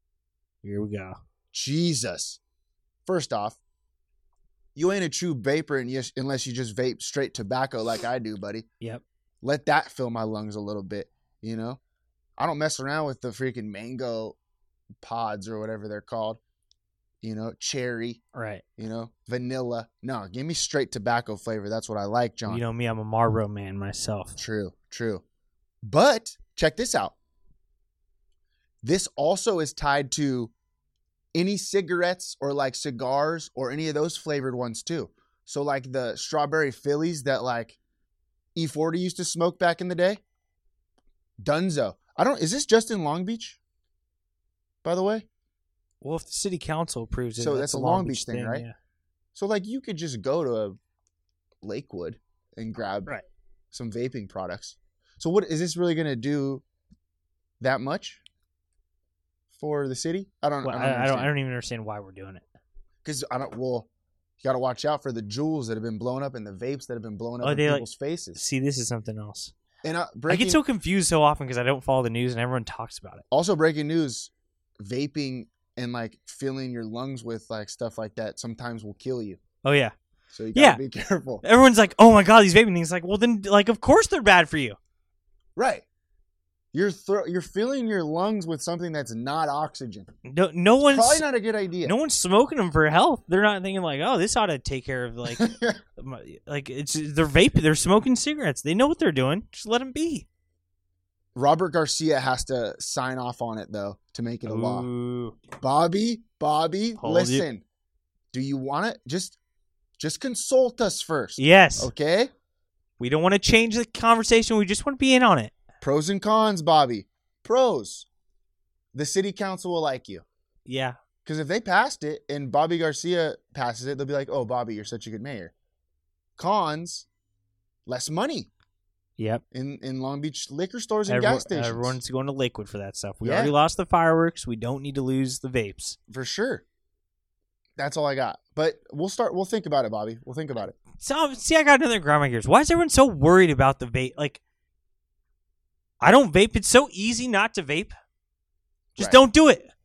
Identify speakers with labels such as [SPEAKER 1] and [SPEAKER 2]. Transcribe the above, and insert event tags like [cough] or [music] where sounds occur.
[SPEAKER 1] Here we go.
[SPEAKER 2] Jesus. First off, you ain't a true vapor and yes- unless you just vape straight tobacco like I do, buddy.
[SPEAKER 1] Yep.
[SPEAKER 2] Let that fill my lungs a little bit, you know? I don't mess around with the freaking mango pods or whatever they're called, you know, cherry.
[SPEAKER 1] All right.
[SPEAKER 2] you know, vanilla. No, give me straight tobacco flavor. That's what I like, John.
[SPEAKER 1] You know me, I'm a Marlboro man myself.
[SPEAKER 2] true, true. But check this out. This also is tied to any cigarettes or like cigars or any of those flavored ones too. So like the strawberry fillies that like E40 used to smoke back in the day. Dunzo. I don't is this just in Long Beach? By the way?
[SPEAKER 1] Well, if the city council approves it,
[SPEAKER 2] So that's a Long Beach thing, right?
[SPEAKER 1] yeah.
[SPEAKER 2] So like you could just go to a Lakewood and grab
[SPEAKER 1] Right.
[SPEAKER 2] some vaping products. So what is this really going to do that much for the city? I don't
[SPEAKER 1] Well,
[SPEAKER 2] I
[SPEAKER 1] I, I, don't, I
[SPEAKER 2] don't
[SPEAKER 1] don't even understand why we're doing it.
[SPEAKER 2] cuz I don't well you got to watch out for the jewels that have been blown up and the vapes that have been blown up
[SPEAKER 1] Oh,
[SPEAKER 2] in
[SPEAKER 1] they, like-
[SPEAKER 2] people's faces.
[SPEAKER 1] See, this is something else.
[SPEAKER 2] And uh,
[SPEAKER 1] I
[SPEAKER 2] breaking,
[SPEAKER 1] get so confused so often because I don't follow the news and everyone talks about it.
[SPEAKER 2] also breaking news vaping and like filling your lungs with like stuff like that sometimes will kill you.
[SPEAKER 1] Oh yeah.
[SPEAKER 2] So you got to be [laughs]
[SPEAKER 1] Yeah.
[SPEAKER 2] careful.
[SPEAKER 1] Everyone's like, "Oh my god, these vaping things!" Like, well, then, like, of course they're bad for you.
[SPEAKER 2] Right. You're thro- you're filling your lungs with something that's not oxygen.
[SPEAKER 1] No, no one's
[SPEAKER 2] Probably not a good idea.
[SPEAKER 1] no one's smoking them for health. They're not thinking like, "Oh, this ought to take care
[SPEAKER 2] [laughs]
[SPEAKER 1] of like, my- like it's they're vape. They're smoking cigarettes. They know what they're doing. Just let them be."
[SPEAKER 2] Robert Garcia has to sign off on it though to make it a law.
[SPEAKER 1] Ooh.
[SPEAKER 2] Bobby, Bobby,
[SPEAKER 1] Hold it.
[SPEAKER 2] listen. Do you want it? Just just consult us first.
[SPEAKER 1] Yes,
[SPEAKER 2] Okay?
[SPEAKER 1] we don't want to change the conversation. We just want to be in on it.
[SPEAKER 2] Pros and cons, Bobby. Pros. The city council will like you.
[SPEAKER 1] Yeah,
[SPEAKER 2] Because if they passed it and Bobby Garcia passes it, they'll be like, oh, Bobby, you're such a good mayor. Cons, less money
[SPEAKER 1] yep.
[SPEAKER 2] in, in Long Beach liquor stores and gas stations.
[SPEAKER 1] everyone's going to Lakewood for that stuff. We
[SPEAKER 2] Yeah.
[SPEAKER 1] already lost the fireworks. We don't need to lose the vapes.
[SPEAKER 2] for sure. That's all I got. But we'll start. We'll think about it, Bobby. We'll think about it.
[SPEAKER 1] So um, see, I got another grandma gears. Why is everyone so worried about the vape? Like, I don't vape. It's so easy not to vape. Just
[SPEAKER 2] Right.
[SPEAKER 1] don't do it.